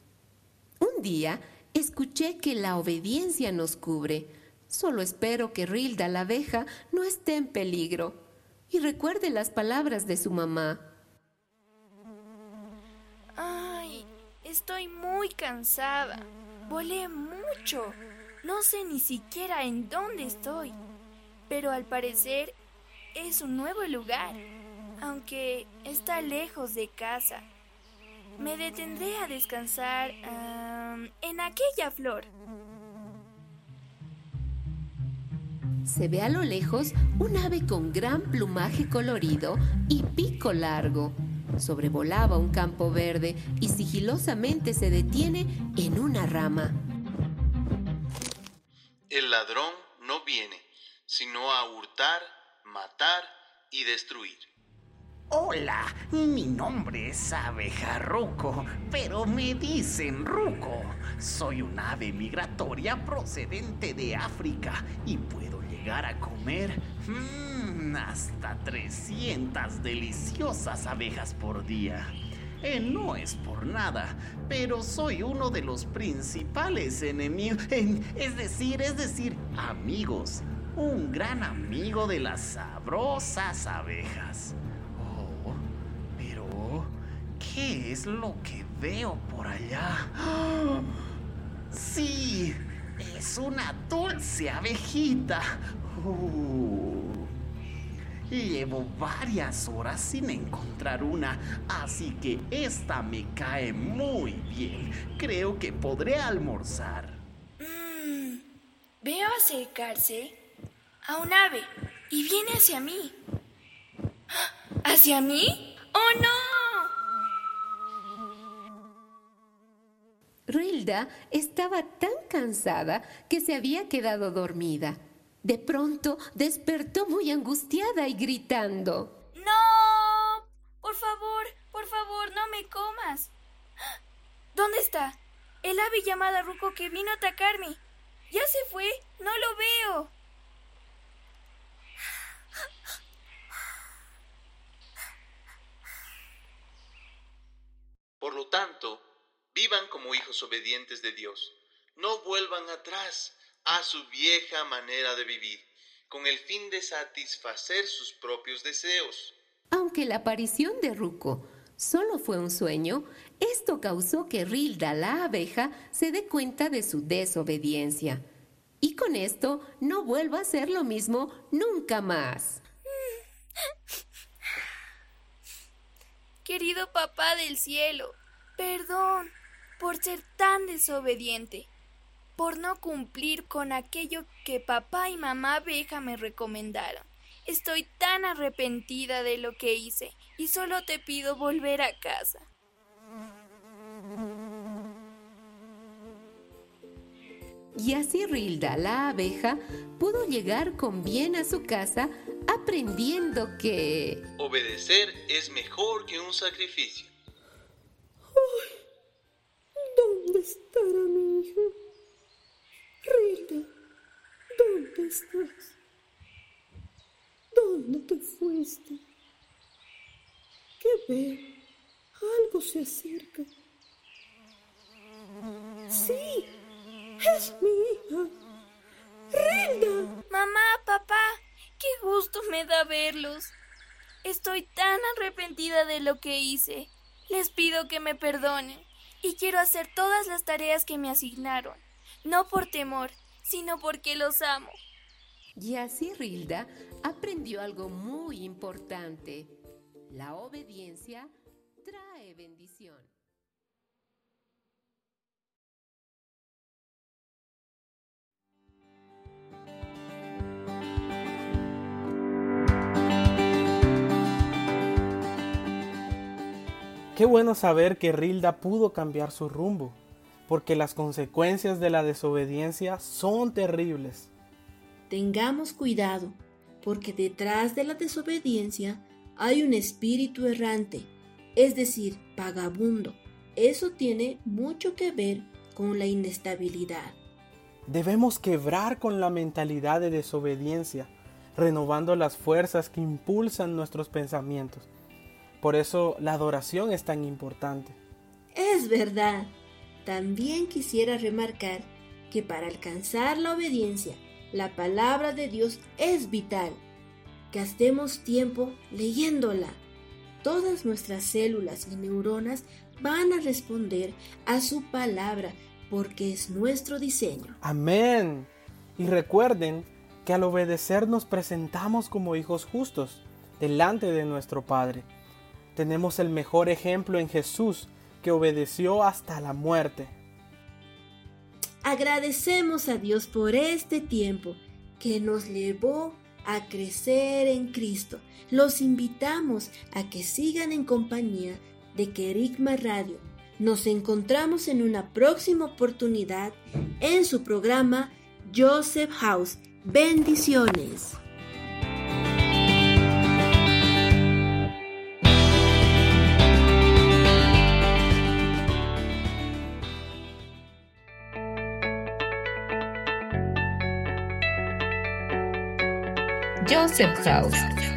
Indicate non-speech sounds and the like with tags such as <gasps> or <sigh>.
un día escuché que la obediencia nos cubre. Solo espero que Rilda la abeja no esté en peligro y recuerde las palabras de su mamá. Ay, estoy muy cansada. Volé mucho. No sé ni siquiera en dónde estoy. Pero al parecer es un nuevo lugar, aunque está lejos de casa. Me detendré a descansar en aquella flor. Se ve a lo lejos un ave con gran plumaje colorido y pico largo. Sobrevolaba un campo verde y sigilosamente se detiene en una rama. El ladrón no viene, sino a hurtar, matar y destruir. Hola, mi nombre es abeja Ruco, pero me dicen Ruco. Soy un ave migratoria procedente de África y puedo llegar a comer mmm, hasta 300 deliciosas abejas por día. Eh, no es por nada, pero soy uno de los principales enemigos. es decir, es decir, amigos. Un gran amigo de las sabrosas abejas. Oh, pero, ¿qué es lo que veo por allá? <gasps> Sí, es una dulce abejita. Uh. Llevo varias horas sin encontrar una, así que esta me cae muy bien. Creo que podré almorzar. Mm, veo acercarse a un ave y viene hacia mí. ¿Hacia mí? ¡Oh no! Rilda estaba tan cansada que se había quedado dormida. De pronto despertó muy angustiada y gritando. ¡No! Por favor, por favor, no me comas. ¿Dónde está? El ave llamada Ruco que vino a atacarme. Ya se fue, no lo veo. Por lo tanto, vivan como hijos obedientes de Dios. No vuelvan atrás a su vieja manera de vivir, con el fin de satisfacer sus propios deseos. Aunque la aparición de Ruco solo fue un sueño, esto causó que Rilda la abeja se dé cuenta de su desobediencia. Y con esto no vuelva a hacer lo mismo nunca más. Querido papá del cielo, perdón por ser tan desobediente por no cumplir con aquello que papá y mamá abeja me recomendaron. Estoy tan arrepentida de lo que hice y solo te pido volver a casa. Y así Rilda, la abeja, pudo llegar con bien a su casa aprendiendo que... Obedecer es mejor que un sacrificio. ¿Dónde estará mi hijo? Rilda, ¿dónde estás? ¿Dónde te fuiste? ¿Qué ve? Algo se acerca. Sí, es mi hija. Rilda. Mamá, papá, qué gusto me da verlos. Estoy tan arrepentida de lo que hice. Les pido que me perdonen y quiero hacer todas las tareas que me asignaron no por temor, sino porque los amo. Y así Rilda aprendió algo muy importante. La obediencia trae bendición. Qué bueno saber que Rilda pudo cambiar su rumbo porque las consecuencias de la desobediencia son terribles. Tengamos cuidado, porque detrás de la desobediencia hay un espíritu errante, es decir, vagabundo. Eso tiene mucho que ver con la inestabilidad. Debemos quebrar con la mentalidad de desobediencia, renovando las fuerzas que impulsan nuestros pensamientos. Por eso la adoración es tan importante. Es verdad. También quisiera remarcar que para alcanzar la obediencia, la palabra de Dios es vital. Gastemos tiempo leyéndola. Todas nuestras células y neuronas van a responder a su palabra porque es nuestro diseño. Amén. Y recuerden que al obedecer nos presentamos como hijos justos delante de nuestro Padre. Tenemos el mejor ejemplo en Jesús, que obedeció hasta la muerte. Agradecemos a Dios por este tiempo que nos llevó a crecer en Cristo. Los invitamos a que sigan en compañía de Kerigma Radio. Nos encontramos en una próxima oportunidad en su programa Joseph House. Bendiciones. Joseph House.